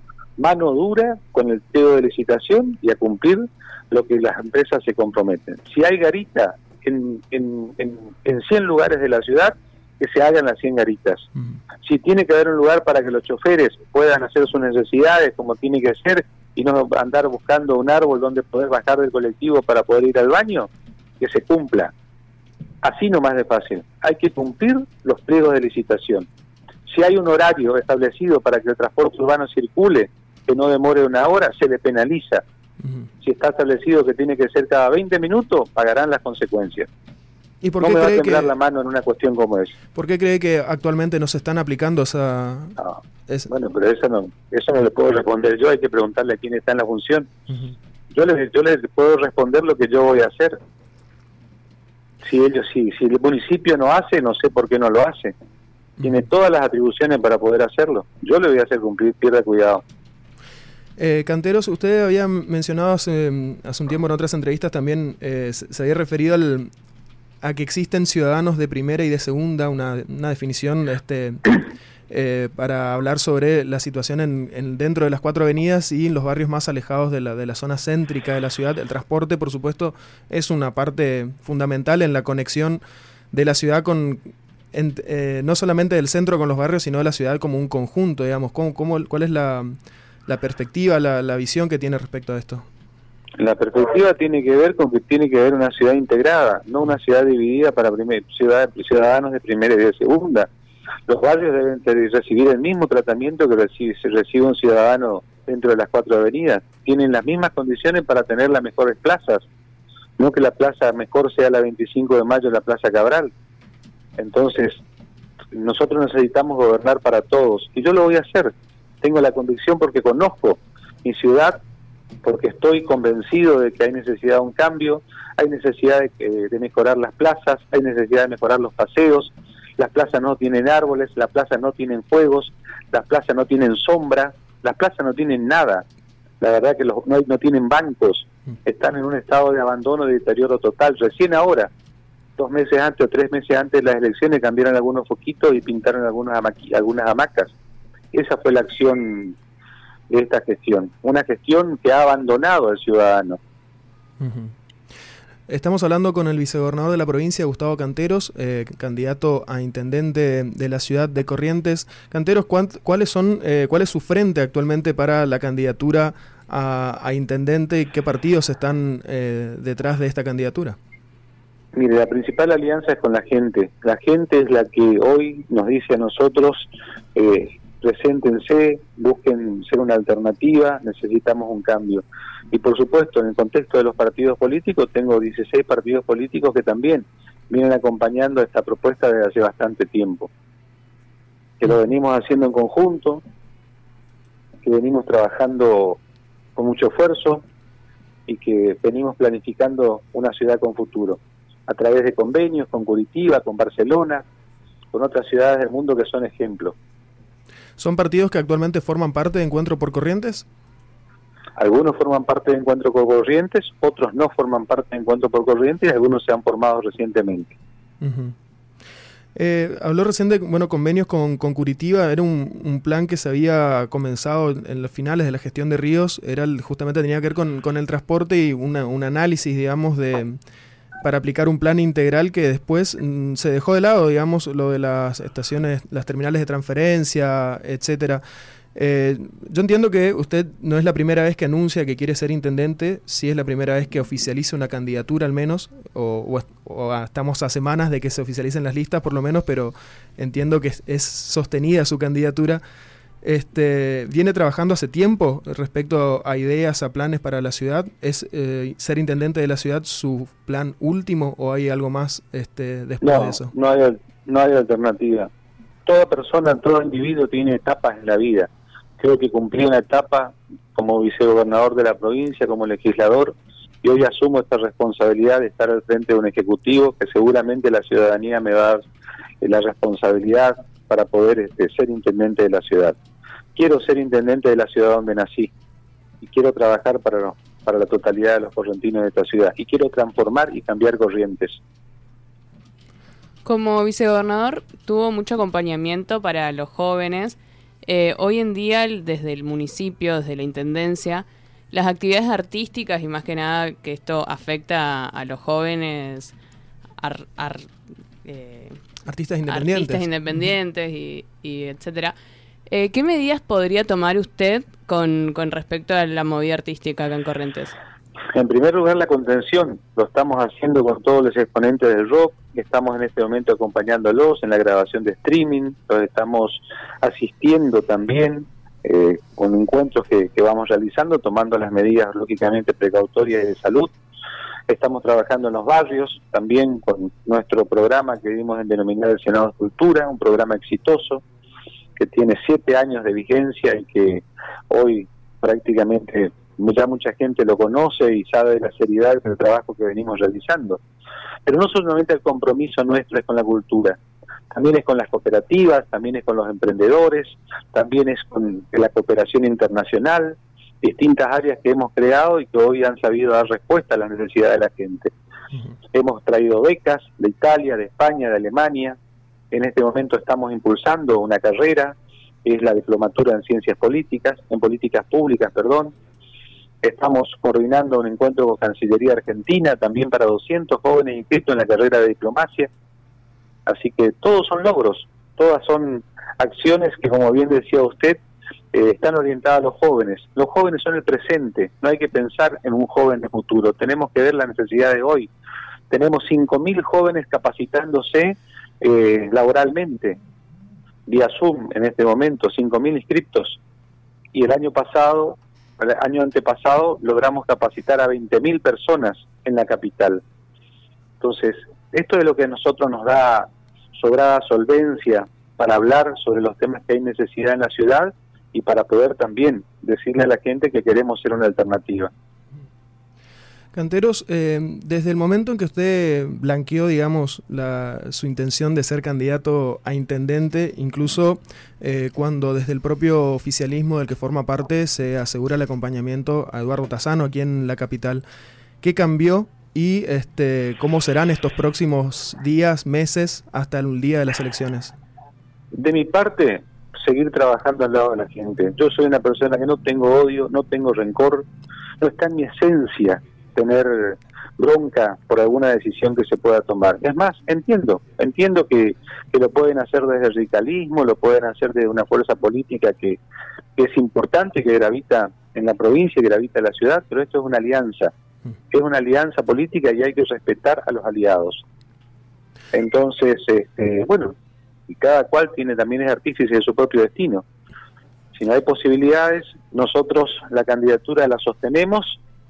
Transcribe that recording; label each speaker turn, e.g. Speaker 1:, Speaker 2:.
Speaker 1: Mano dura con el pliego de licitación y a cumplir lo que las empresas se comprometen. Si hay garita en, en, en, 100 lugares de la ciudad, que se hagan las 100 garitas. Si tiene que haber un lugar para que los choferes puedan hacer sus necesidades como tiene que ser y no andar buscando un árbol donde poder bajar del colectivo para poder ir al baño, que se cumpla. Así no más de fácil. Hay que cumplir los pliegos de licitación. Si hay un horario establecido para que el transporte urbano circule, que no demore una hora, se le penaliza. Si está establecido que tiene que ser cada 20 minutos, pagarán las consecuencias. ¿Y por qué no me va a temblar la mano en una cuestión como esa.
Speaker 2: ¿Por qué cree que actualmente no se están aplicando esa...?
Speaker 1: Bueno, pero eso no, eso no le puedo responder yo, hay que preguntarle a quién está en la función. Yo les, yo les puedo responder lo que yo voy a hacer si ellos si, si el municipio no hace, no sé por qué no lo hace. Tiene todas las atribuciones para poder hacerlo. Yo le voy a hacer cumplir, pierda cuidado.
Speaker 2: Eh, Canteros, usted había mencionado hace, hace, un tiempo en otras entrevistas también, eh, se, había referido al, a que existen ciudadanos de primera y de segunda, una, una definición este, eh, para hablar sobre la situación en, dentro de las cuatro avenidas y en los barrios más alejados de la, de la zona céntrica de la ciudad. El transporte, por supuesto, es una parte fundamental en la conexión de la ciudad con, eh, no solamente del centro con los barrios, sino de la ciudad como un conjunto, digamos. ¿Cómo, cómo, ¿Cuál es la, la perspectiva, la, visión que tiene respecto a esto?
Speaker 1: La perspectiva tiene que ver con que tiene que haber una ciudad integrada, no una ciudad dividida para primer, ciudadanos de primera y de segunda. Los barrios deben recibir el mismo tratamiento que recibe, recibe un ciudadano dentro de las cuatro avenidas. Tienen las mismas condiciones para tener las mejores plazas, no que la plaza mejor sea la 25 de mayo, la Plaza Cabral. Entonces, nosotros necesitamos gobernar para todos y yo lo voy a hacer. Tengo la convicción porque conozco mi ciudad, porque estoy convencido de que hay necesidad de un cambio, hay necesidad de, mejorar las plazas, hay necesidad de mejorar los paseos, las plazas no tienen árboles, las plazas no tienen fuegos, las plazas no tienen sombra, las plazas no tienen nada. La verdad que los, no, tienen bancos, están en un estado de abandono, de deterioro total. Recién ahora dos meses antes o tres meses antes de las elecciones cambiaron algunos foquitos y pintaron algunas, algunas hamacas. Esa fue la acción de esta gestión, una gestión que ha abandonado al ciudadano.
Speaker 2: Estamos hablando con el vicegobernador de la provincia, Gustavo Canteros, eh, candidato a intendente de la ciudad de Corrientes. Canteros, ¿cuáles son, eh, ¿cuál es su frente actualmente para la candidatura a, intendente y qué partidos están eh, detrás de esta candidatura?
Speaker 1: Mire, la principal alianza es con la gente. La gente es la que hoy nos dice a nosotros, eh, preséntense, busquen ser una alternativa, necesitamos un cambio. Y por supuesto, en el contexto de los partidos políticos, tengo 16 partidos políticos que también vienen acompañando esta propuesta desde hace bastante tiempo. Que lo venimos haciendo en conjunto, que venimos trabajando con mucho esfuerzo y que venimos planificando una ciudad con futuro a través de convenios con Curitiba, con Barcelona, con otras ciudades del mundo que son ejemplos.
Speaker 2: ¿Son partidos que actualmente forman parte de Encuentro por Corrientes?
Speaker 1: Algunos forman parte de Encuentro por Corrientes, otros no forman parte de Encuentro por Corrientes y algunos se han formado recientemente.
Speaker 2: Eh, habló recién de bueno, convenios con, Curitiba, era un, plan que se había comenzado en los finales de la gestión de ríos, era justamente tenía que ver con, con el transporte y un análisis, digamos, de, para aplicar un plan integral que después mm, se dejó de lado, digamos, lo de las estaciones, las terminales de transferencia, etcétera. Eh, yo entiendo que usted no es la primera vez que anuncia que quiere ser intendente, sí es la primera vez que oficializa una candidatura al menos, o, estamos a semanas de que se oficialicen las listas por lo menos, pero entiendo que es sostenida su candidatura este, viene trabajando hace tiempo respecto a ideas, a planes para la ciudad. ¿Es eh, ser intendente de la ciudad su plan último o hay algo más este, después de eso?
Speaker 1: No hay, no hay alternativa. Toda persona, todo individuo tiene etapas en la vida. Creo que cumplí una etapa como vicegobernador de la provincia, como legislador, y hoy asumo esta responsabilidad de estar al frente de un ejecutivo que seguramente la ciudadanía me va a dar la responsabilidad para poder este, ser intendente de la ciudad. Quiero ser intendente de la ciudad donde nací y quiero trabajar para, para la totalidad de los correntinos de esta ciudad y quiero transformar y cambiar corrientes.
Speaker 3: Como vicegobernador tuvo mucho acompañamiento para los jóvenes. Eh, hoy en día, desde el municipio, desde la intendencia, las actividades artísticas y más que nada que esto afecta a, los jóvenes
Speaker 2: eh, Artistas independientes.
Speaker 3: Artistas independientes y, etcétera. Eh, ¿Qué medidas podría tomar usted con, con respecto a la movida artística acá en Corrientes?
Speaker 1: En primer lugar, la contención. Lo estamos haciendo con todos los exponentes del rock. Estamos en este momento acompañándolos en la grabación de streaming. Los estamos asistiendo también eh, con encuentros que, que, vamos realizando, tomando las medidas, lógicamente, precautorias de salud. Estamos trabajando en los barrios, también con nuestro programa que dimos en denominar el Senado de Cultura, un programa exitoso que tiene siete años de vigencia y que hoy prácticamente ya mucha gente lo conoce y sabe de la seriedad del trabajo que venimos realizando. Pero no solamente el compromiso nuestro es con la cultura, también es con las cooperativas, también es con los emprendedores, también es con la cooperación internacional, distintas áreas que hemos creado y que hoy han sabido dar respuesta a las necesidades de la gente. Hemos traído becas de Italia, de España, de Alemania. En este momento estamos impulsando una carrera, que es la diplomatura en ciencias políticas, en políticas públicas, perdón. Estamos coordinando un encuentro con Cancillería Argentina, también para 200 jóvenes inscritos en la carrera de diplomacia. Así que todos son logros, todas son acciones que, como bien decía usted, eh, están orientadas a los jóvenes. Los jóvenes son el presente, no hay que pensar en un joven de futuro, tenemos que ver la necesidad de hoy. Tenemos 5.000 jóvenes capacitándose eh, laboralmente, vía Zoom en este momento, 5.000 inscriptos. Y el año pasado, el año antepasado, logramos capacitar a 20.000 personas en la capital. Entonces, esto es lo que a nosotros nos da sobrada solvencia para hablar sobre los temas que hay necesidad en la ciudad y para poder también decirle a la gente que queremos ser una alternativa.
Speaker 2: Canteros, eh, desde el momento en que usted blanqueó, digamos, su intención de ser candidato a intendente, incluso eh, cuando desde el propio oficialismo del que forma parte se asegura el acompañamiento a Eduardo Tazano aquí en la capital, ¿qué cambió y este, cómo serán estos próximos días, meses, hasta el día de las elecciones?
Speaker 1: De mi parte, seguir trabajando al lado de la gente. Yo soy una persona que no tengo odio, no tengo rencor, no está en mi esencia tener bronca por alguna decisión que se pueda tomar. Es más, entiendo, entiendo que, que lo pueden hacer desde el radicalismo, lo pueden hacer desde una fuerza política que, que es importante, que gravita en la provincia, que gravita en la ciudad, pero esto es una alianza, es una alianza política y hay que respetar a los aliados. Entonces, este, bueno, y cada cual tiene también es artífice de su propio destino. Si no hay posibilidades, nosotros la candidatura la sostenemos